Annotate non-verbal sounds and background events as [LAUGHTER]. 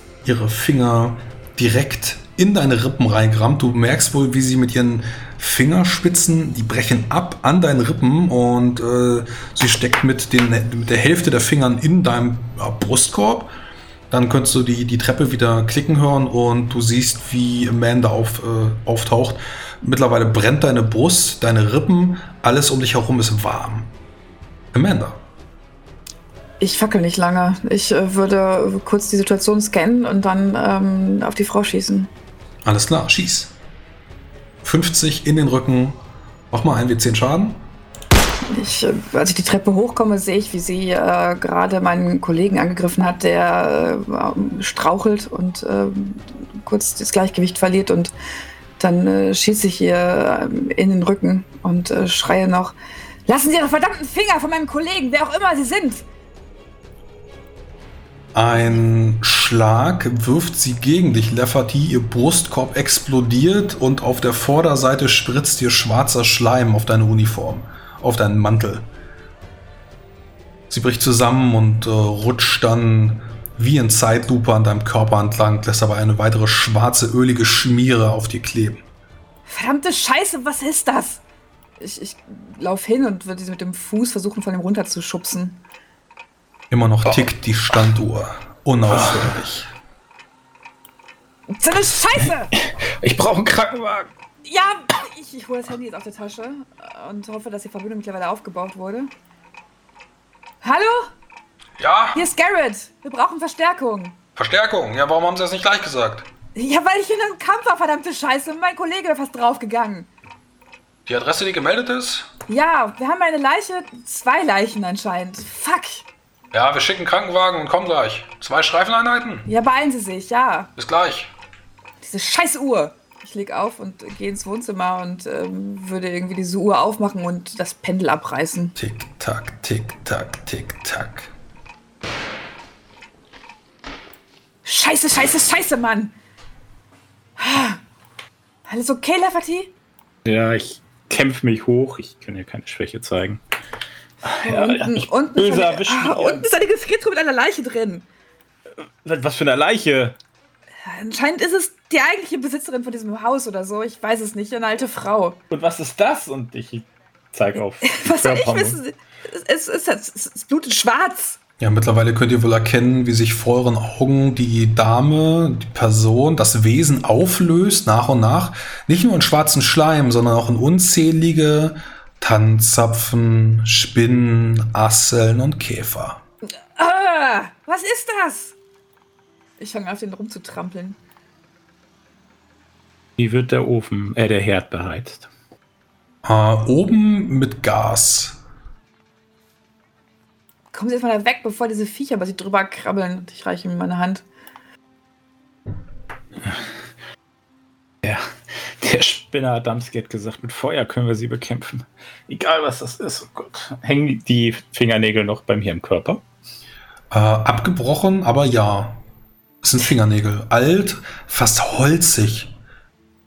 ihre Finger direkt in deine Rippen reingerammt. Du merkst wohl, wie sie mit ihren Fingerspitzen, die brechen ab an deinen Rippen und äh, sie steckt mit, den, mit der Hälfte der Fingern in deinem Brustkorb. Dann könntest du die, die Treppe wieder klicken hören und du siehst, wie Amanda auf, äh, auftaucht. Mittlerweile brennt deine Brust, deine Rippen, alles um dich herum ist warm. Amanda. Ich fackel nicht lange. Ich äh, würde kurz die Situation scannen und dann ähm, auf die Frau schießen. Alles klar, schieß. 50 in den Rücken. Mach mal 1W10 Schaden. Ich, äh, als ich die Treppe hochkomme, sehe ich, wie sie äh, gerade meinen Kollegen angegriffen hat, der äh, strauchelt und äh, kurz das Gleichgewicht verliert und dann äh, schieße ich ihr äh, in den Rücken und schreie noch: Lassen Sie Ihre verdammten Finger von meinem Kollegen, wer auch immer Sie sind! Ein Schlag wirft sie gegen dich, Lefferty. Ihr Brustkorb explodiert und auf der Vorderseite spritzt dir schwarzer Schleim auf deine Uniform, auf deinen Mantel. Sie bricht zusammen und äh, rutscht dann wie in Zeitlupe an deinem Körper entlang, lässt aber eine weitere schwarze, ölige Schmiere auf dir kleben. Verdammte Scheiße, was ist das? Ich, ich laufe hin und würde sie mit dem Fuß versuchen, von ihm runterzuschubsen. Immer noch tickt die Standuhr. Unaufhörlich. So eine Scheiße! Ich brauche einen Krankenwagen. Ja, ich, ich hole das Handy jetzt aus der Tasche und hoffe, dass die Verbindung mittlerweile aufgebaut wurde. Hallo? Ja, Hier ist Garrett. Wir brauchen Verstärkung. Verstärkung. Ja, warum haben sie das nicht gleich gesagt? Ja, weil ich in einem Kampf war, verdammte Scheiße. Und mein Kollege wäre fast draufgegangen. Die Adresse, die gemeldet ist? Ja, wir haben eine Leiche, zwei Leichen anscheinend. Fuck. Ja, wir schicken Krankenwagen und kommen gleich. Zwei Streifeneinheiten? Ja, beeilen Sie sich, ja. Bis gleich. Diese scheiß Uhr. Ich leg auf und gehe ins Wohnzimmer und ähm, würde irgendwie diese Uhr aufmachen und das Pendel abreißen. Tick, tack, tick, tack, tick, tack. Scheiße, scheiße, scheiße, Mann. Alles okay, Lafferty? Ja, ich kämpfe mich hoch. Ich kann hier keine Schwäche zeigen. Ja, ja, unten, ich unten, böse ist eine, erwischt ah, unten ist eine Gefriertruhe mit einer Leiche drin. Was für eine Leiche. Anscheinend ist es die eigentliche Besitzerin von diesem Haus oder so. Ich weiß es nicht. Eine alte Frau. Und was ist das? Und ich zeige auf. [LAUGHS] Was soll ich Körperhaut. wissen? Es, es, es, es, es blutet schwarz. Ja, mittlerweile könnt ihr wohl erkennen, wie sich vor euren Augen die Dame, die Person, das Wesen auflöst, nach und nach. Nicht nur in schwarzen Schleim, sondern auch in unzählige Tannzapfen, Spinnen, Asseln und Käfer. Ah, was ist das? Ich fange an, auf den rumzutrampeln. Wie wird der Ofen, äh, der Herd beheizt? Äh, oben mit Gas. Kommen Sie erstmal da weg, bevor diese Viecher bei sich drüber krabbeln. Und ich reiche ihm meine Hand. Ja, der Spinner Adamski hat gesagt, mit Feuer können wir sie bekämpfen. Egal was das ist. Oh Gott. Hängen die Fingernägel noch bei mir im Körper? Äh, abgebrochen, aber ja. Es sind Fingernägel. Alt, fast holzig.